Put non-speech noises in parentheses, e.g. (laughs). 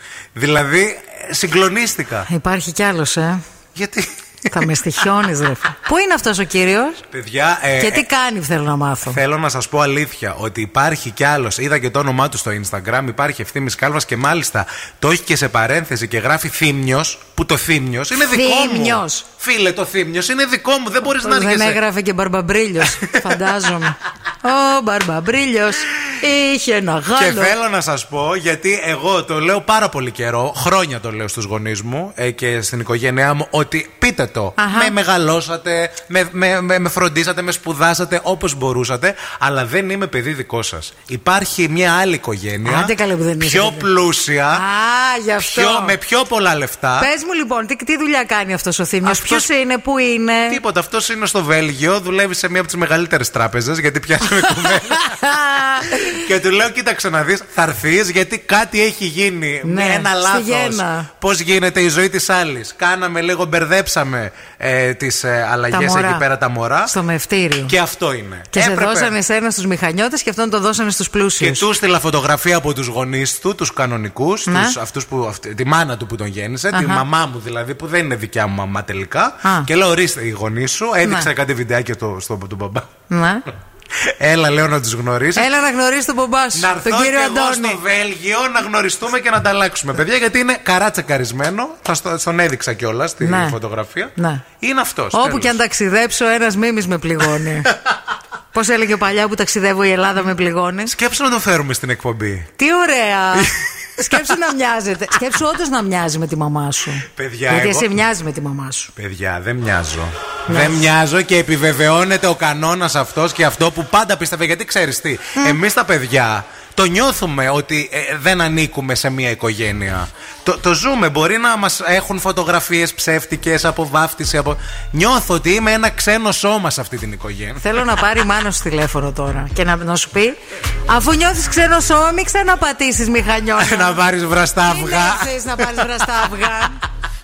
Δηλαδή ε, συγκλονίστηκα. Υπάρχει κι άλλο, ε. Γιατί... Θα με στοιχιώνει, (laughs) ρε. Πού είναι αυτό ο κύριο Παιδιά, ε, και τι ε, κάνει, θέλω να μάθω. Θέλω να σα πω αλήθεια ότι υπάρχει κι άλλο. Είδα και το όνομά του στο Instagram. Υπάρχει ευθύνη Κάλβα και μάλιστα το έχει και σε παρένθεση και γράφει Θύμιο. Που το Θύμιο είναι δικό μου. Θύμιος. Φίλε, το Θύμιο είναι δικό μου. Δεν μπορεί να Δεν έρχεσαι. έγραφε και μπαρμπαμπρίλιο, (laughs) φαντάζομαι. Ο μπαρμπαμπρίλιο είχε ένα Και γάλο. θέλω να σα πω, γιατί εγώ το λέω πάρα πολύ καιρό, χρόνια το λέω στου γονεί μου ε, και στην οικογένειά μου, ότι πείτε το. Αχα. Με μεγαλώσατε, με, με, με, με φροντίσατε, με σπουδάσατε όπω μπορούσατε, αλλά δεν είμαι παιδί δικό σα. Υπάρχει μια άλλη οικογένεια. Άντε καλέ που δεν είσαι πιο παιδί. πλούσια. Α, γι' αυτό. πιο, με πιο πολλά λεφτά. Πε μου λοιπόν, τι, τι δουλειά κάνει αυτό ο Θήμιο, Αυτός- ποιο είναι, πού είναι. Τίποτα. Αυτό είναι στο Βέλγιο, δουλεύει σε μία από τι μεγαλύτερε τράπεζε, γιατί (laughs) πιάσαμε κουβέντα. Και του λέω, κοίταξε να δει, θα έρθει γιατί κάτι έχει γίνει. Ναι, με ένα στη λάθο. γέννα. Πώ γίνεται η ζωή τη άλλη. Κάναμε λίγο, μπερδέψαμε ε, τι ε, (laughs) Τα αλλαγέ μωρά. εκεί πέρα τα μωρά. Στο μευτήριο. Και αυτό είναι. Και σε δώσανε εσένα στου μηχανιώτε και αυτόν το δώσανε στου πλούσιου. Και του στείλα φωτογραφία από του γονεί του, του κανονικού, Ναι. αυτούς που, αυτή, τη μάνα του που τον γέννησε, τη Αχα. μαμά μου δηλαδή, που δεν είναι δικιά μου μαμά τελικά. Α. Και λέω, ορίστε οι γονεί σου. Έδειξα Ναι. κάτι βιντεάκι στο, στο, του μπαμπά. Να. Έλα, λέω να του γνωρίσει. Έλα να γνωρίσει τον μπομπά σου, Να έρθω τον κύριο και εγώ στο Αντώνη. Βέλγιο να γνωριστούμε και να ανταλλάξουμε. Παιδιά, γιατί είναι καρά τσεκαρισμένο. Θα στο, στον έδειξα κιόλα τη Ναι. φωτογραφία. Ναι. Είναι αυτό. Όπου και αν ταξιδέψω, ένα μίμη με (laughs) πληγώνει. Πώ έλεγε παλιά που ταξιδεύω η Ελλάδα με πληγώνει. Σκέψου να το φέρουμε στην εκπομπή. Τι ωραία! (laughs) Σκέψου να μοιάζεται. Σκέψου όντω να μοιάζει με τη μαμά σου. Παιδιά, Γιατί εγώ- εσύ μοιάζει με τη μαμά σου. Παιδιά, δεν μοιάζω. Ναι. Δεν μοιάζω και επιβεβαιώνεται ο κανόνα αυτό και αυτό που πάντα πίστευε. Γιατί ξέρει τι, εμεί τα παιδιά το νιώθουμε ότι ε, δεν ανήκουμε σε μια οικογένεια. Το, το ζούμε. Μπορεί να μα έχουν φωτογραφίε ψεύτικε από βάφτιση. Από... Νιώθω ότι είμαι ένα ξένο σώμα σε αυτή την οικογένεια. Θέλω να πάρει μάνο σου τηλέφωνο τώρα και να, να σου πει Αφού νιώθει ξένο σώμα, μην ξαναπατήσει μηχανιώνα. να πάρει βραστά αυγά. Μην να πάρει (laughs) βραστά αυγά.